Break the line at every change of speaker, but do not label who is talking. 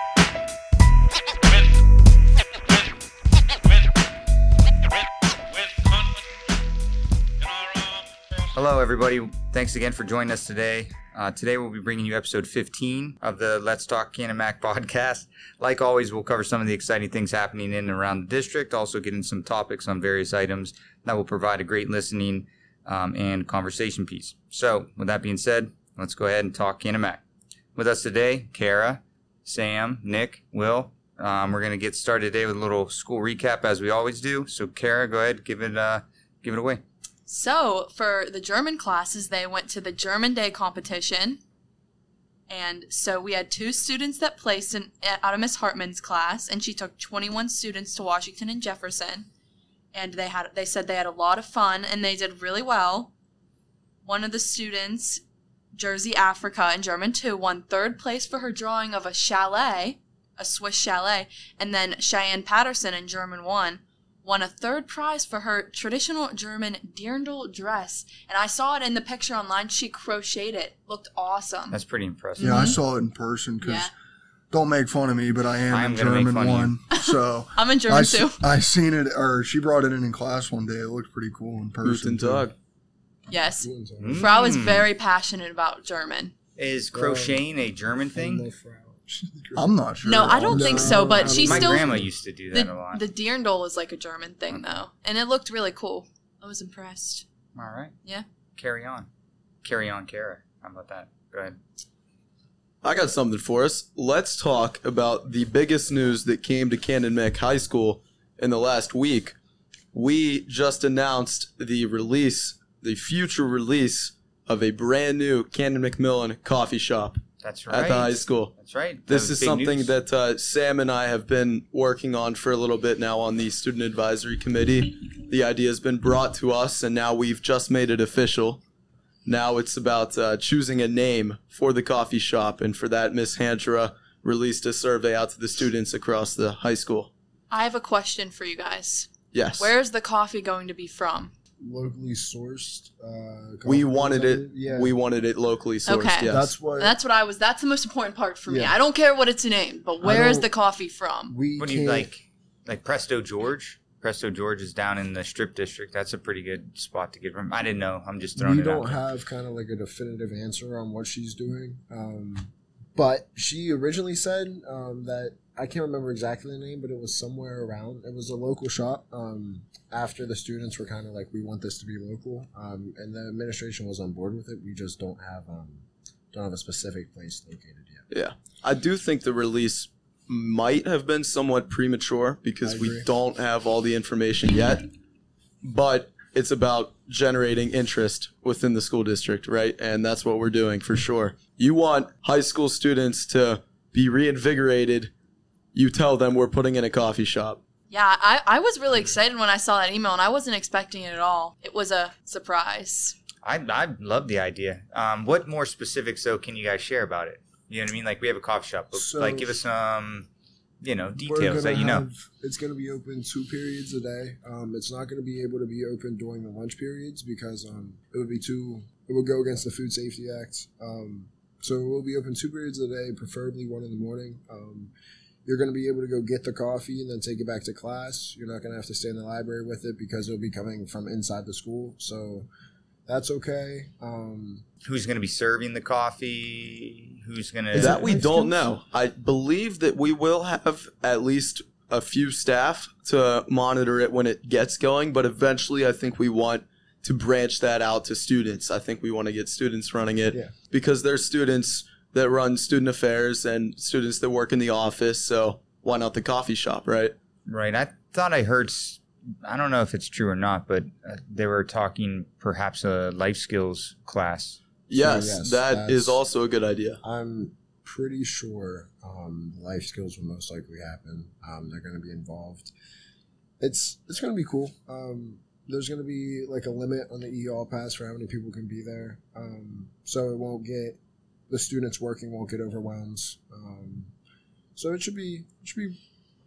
Hello, everybody. Thanks again for joining us today. Uh, today, we'll be bringing you episode 15 of the Let's Talk Can and Mac podcast. Like always, we'll cover some of the exciting things happening in and around the district, also get in some topics on various items that will provide a great listening um, and conversation piece. So, with that being said, let's go ahead and talk Can and Mac. With us today, Kara, Sam, Nick, Will. Um, we're going to get started today with a little school recap as we always do. So, Kara, go ahead, give it, uh, give it away.
So for the German classes, they went to the German Day competition. And so we had two students that placed in, eh, out of Miss Hartman's class, and she took 21 students to Washington and Jefferson. And they had they said they had a lot of fun and they did really well. One of the students, Jersey Africa in German 2, won third place for her drawing of a chalet, a Swiss chalet, and then Cheyenne Patterson in German 1 won a third prize for her traditional German dirndl dress, and I saw it in the picture online. She crocheted it; looked awesome.
That's pretty impressive.
Yeah, I saw it in person because
Mm-hmm. Yeah.
don't make fun of me, but I am
I am
in
gonna make
German
fun of you.
one. So
I'm in
I,
German
s-
too.
I seen it, or she brought it in in class one day. It looked pretty cool in person.
Guten
too.
Tag.
Yes,
Mm.
Frau is very passionate about German.
Is crocheting a German thing?
I'm not sure.
No, I don't think so, but she
My
still
grandma used to do that a
the,
lot. Mm.
the dirndl is like a German thing though, and it looked really cool. I was impressed.
All right.
Yeah.
Carry on. Carry on, Kara. How about that? Go ahead.
I got something for us. Let's talk about the biggest news that came to Cannon Mick High School in the last week. We just announced the release, the future release of a brand new Cannon McMillan coffee shop
That's
at the high
right.
school.
That's right. That
This
was
is
big
something
news.
that uh, Sam and I have been working on for a little bit now on the student advisory committee. The idea has been brought to us, and now we've just made it official. Now it's about uh, choosing a name for the coffee shop, and for that, Miss Hantra released a survey out to the students across the high school.
I have a question for you guys.
Yes.
Where's the coffee going to be from?
locally sourced. Uh,
we
coffee
wanted
or
it,
something. Yeah,
we wanted it locally sourced.
Okay.
Yes.
that's what
That's what I was. That's the most important part for me.
Yeah.
I don't care what it's named, but where is
don't-
the coffee from?
we
What do
can't,
you like? Like Presto George? Presto George is down in the Strip District. That's a pretty good spot to get from. I didn't know. I'm just throwing
We
it
don't
out.
have kind of like a definitive answer on what she's doing. Um, but she originally said um, that I can't remember exactly the name, but it was somewhere around. It was a local shop. Um, after the students were kind of like, we want this to be local, um, and the administration was on board with it. We just don't have um, don't have a specific place located yet.
I do think the release might have been somewhat premature
I
because we
agree.
don't have all the information yet. But it's about generating interest within the school district, right? And that's what we're doing for sure. You want high school students to be reinvigorated. You tell them we're putting in a coffee shop.
Yeah, I, I was really excited when I saw that email, and I wasn't expecting it at all. It was a surprise.
I, I love the idea. Um, what more specifics, though, can you guys share about it? You know what I mean? Like, we have a coffee shop. But,
So-
like, give us some, you know,
We're
details
gonna
that you know.
have- It's going to be open two periods a day. Um, it's not going to be able to be open during the lunch periods because um, it would be too. It would go against the Food Safety Act. Um, so it will be open two periods a day, preferably one in the morning. Um, you're going to be able to go get the coffee and then take it back to class. You're not going to have to stay in the library with it because it'll be coming from inside the school. So that's okay. Um,
Who's going to be serving the coffee? Who's going to.
Is
that
it
we
high
don't
schools?
know. I believe that we will have at least a few staff to monitor it when it gets going, but eventually I think we want to branch that out to students. I think we want to get students running it
Yeah.
because there's students that run student affairs and students that work in the office, so why not the coffee shop, right?
Right. I thought I heard. s- I don't know if it's true or not, but uh, they were talking perhaps a life skills class.
Yes,
yes,
that is
that's-
also a good idea.
I'm pretty sure um, life skills will most likely happen. Um, they're going to be involved. It's it's going to be cool. Um, there's going to be like a limit on the e all pass for how many people can be there, um, so it won't get the students working won't get overwhelmed. Um, so it should be it should be